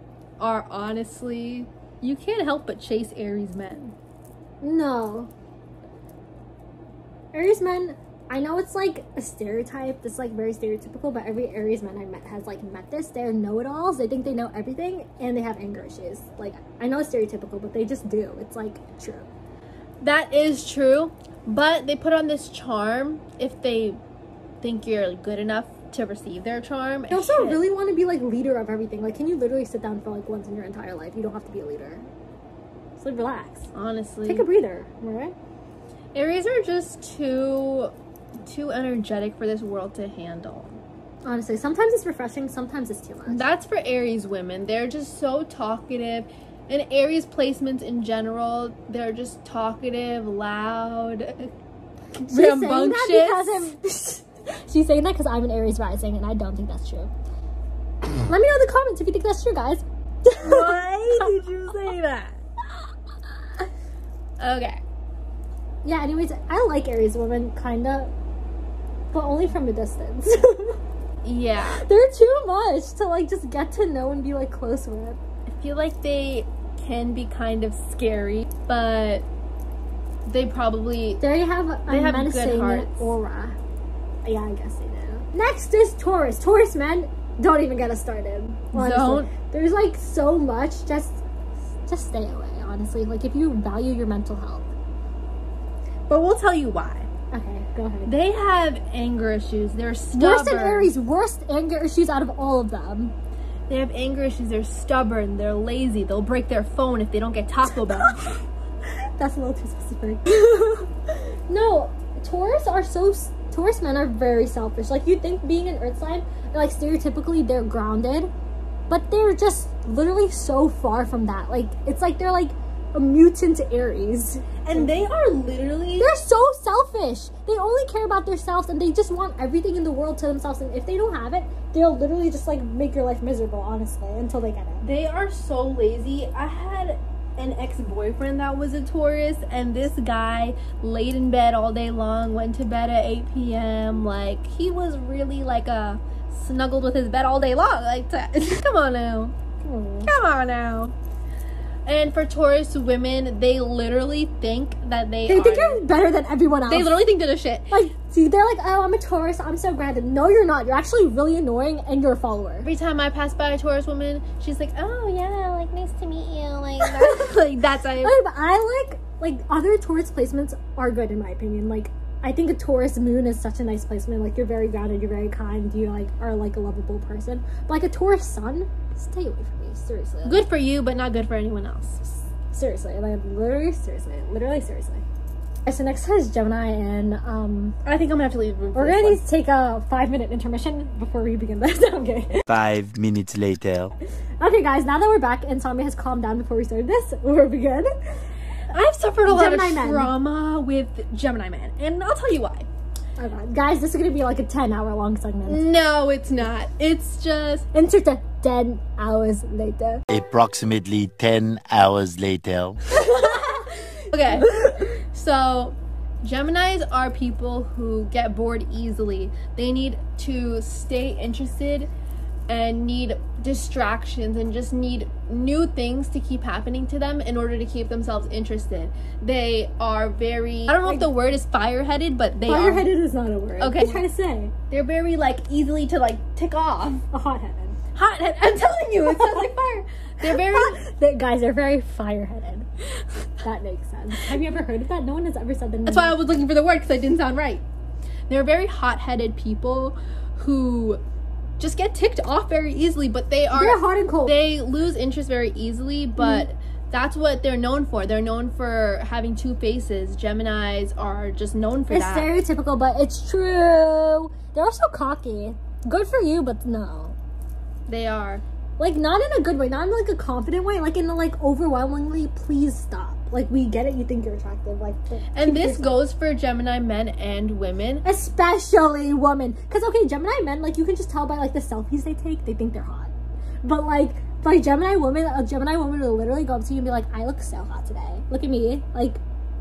are honestly, you can't help but chase Aries men. No. Aries men, I know it's like a stereotype that's like very stereotypical, but every Aries man I met has like met this. They're know it alls. They think they know everything and they have anger issues. Like, I know it's stereotypical, but they just do. It's like true. That is true, but they put on this charm if they think you're good enough to receive their charm. They also Shit. really want to be like leader of everything. Like, can you literally sit down for like once in your entire life? You don't have to be a leader. So relax. honestly Take a breather, alright? Aries are just too too energetic for this world to handle. Honestly, sometimes it's refreshing, sometimes it's too much. That's for Aries women. They're just so talkative. And Aries placements in general, they're just talkative, loud, rambunctious. because I'm. She's saying that because I'm an Aries rising, and I don't think that's true. Let me know in the comments if you think that's true, guys. that? Okay. Yeah. Anyways, I like Aries women, kinda, but only from a distance. Yeah. They're too much to like just get to know and be like close with. I feel like they can be kind of scary, but they probably They already have a They have good menacing hearts. aura. Yeah, I guess they do. Next is Taurus. Taurus men, don't even get us started. honestly. Don't. There's like so much. Just, just stay away. Honestly, like if you value your mental health. But we'll tell you why. Okay, go ahead. They have anger issues. They're stubborn. Worst in Aries, worst anger issues out of all of them. They have anger issues. They're stubborn. They're lazy. They'll break their phone if they don't get Taco Bell. That's a little too specific. no, Taurus are so. s- Taurus men are very selfish. Like you think being an Earth sign, like stereotypically they're grounded, but they're just literally so far from that. Like it's like they're like a mutant Aries. and they are literally They're so selfish. They only care about themselves and they just want everything in the world to themselves. And if they don't have it, they'll literally just like make your life miserable, honestly, until they get it. they are so lazy. I had an ex-boyfriend that was a Taurus, and this guy laid in bed all day long, went to bed at 8 p.m. Like he was really like a snuggled with his bed all day long. Like to- come on now. Hmm. Come on now. And for Taurus women, they literally think that they They are, think you're better than everyone else. they literally think they're the shit. like, see, they're like, oh, I'm a Taurus, I'm so grounded. No, you're not. You're actually really annoying and you're a follower. Every time I pass by a Taurus woman, she's like, "Oh yeah, like nice to meet you." Like, that, like that's I. Like, but I like, like, other Taurus placements are good in my opinion. Like, I think a Taurus moon is such a nice placement. Like, you're very grounded, you're very kind, you like are like a lovable person. But like a Taurus sun, stay away from me, seriously. Good for you, but not good for anyone else. Seriously, like literally, seriously, literally, seriously. Okay, so next time is Gemini, and um, I think I'm gonna have to leave room. we're gonna need to take a five-minute intermission before we begin this. No, I'm kidding. Five minutes later. Okay, guys, now that we're back and Tommy has calmed down before we started this, we're good. I've suffered a lot Gemini of men. trauma with Gemini Man, and I'll tell you why. Oh God. Guys, this is gonna be like a ten-hour-long segment. No, it's not. It's just Insert the ten hours later. Approximately 10 hours later. okay. so, Geminis are people who get bored easily. They need to stay interested and need distractions and just need new things to keep happening to them in order to keep themselves interested. They are very I don't know if the word is fire-headed, but they are Fire-headed is not a word. Okay. What are you trying to say? they're very like easily to like tick off. A hot-headed. Hot head. I'm telling you, it sounds like fire. They're very That guys are very fire-headed. That makes sense. Have you ever heard of that? No one has ever said that. That's why I was looking for the word because I didn't sound right. They're very hot-headed people who just get ticked off very easily, but they are They're hot and cold. Mm-hmm. they lose interest very easily, but that's what they're known for. They're known for having two faces. Geminis are just known for It's that. stereotypical, but it's true. They're also cocky. Good for you, but no. they are. Like not in a good way, not in like a confident way, like in the like overwhelmingly please stop. Like we get it, you think you're attractive, like but- And this goes for Gemini men and women. especially women. Cause okay, Gemini men, like you can just tell by like the selfies they take, they think they're hot. But like by Gemini woman, a Gemini woman will literally go up to you and be like, I look so hot today. Look at me. Like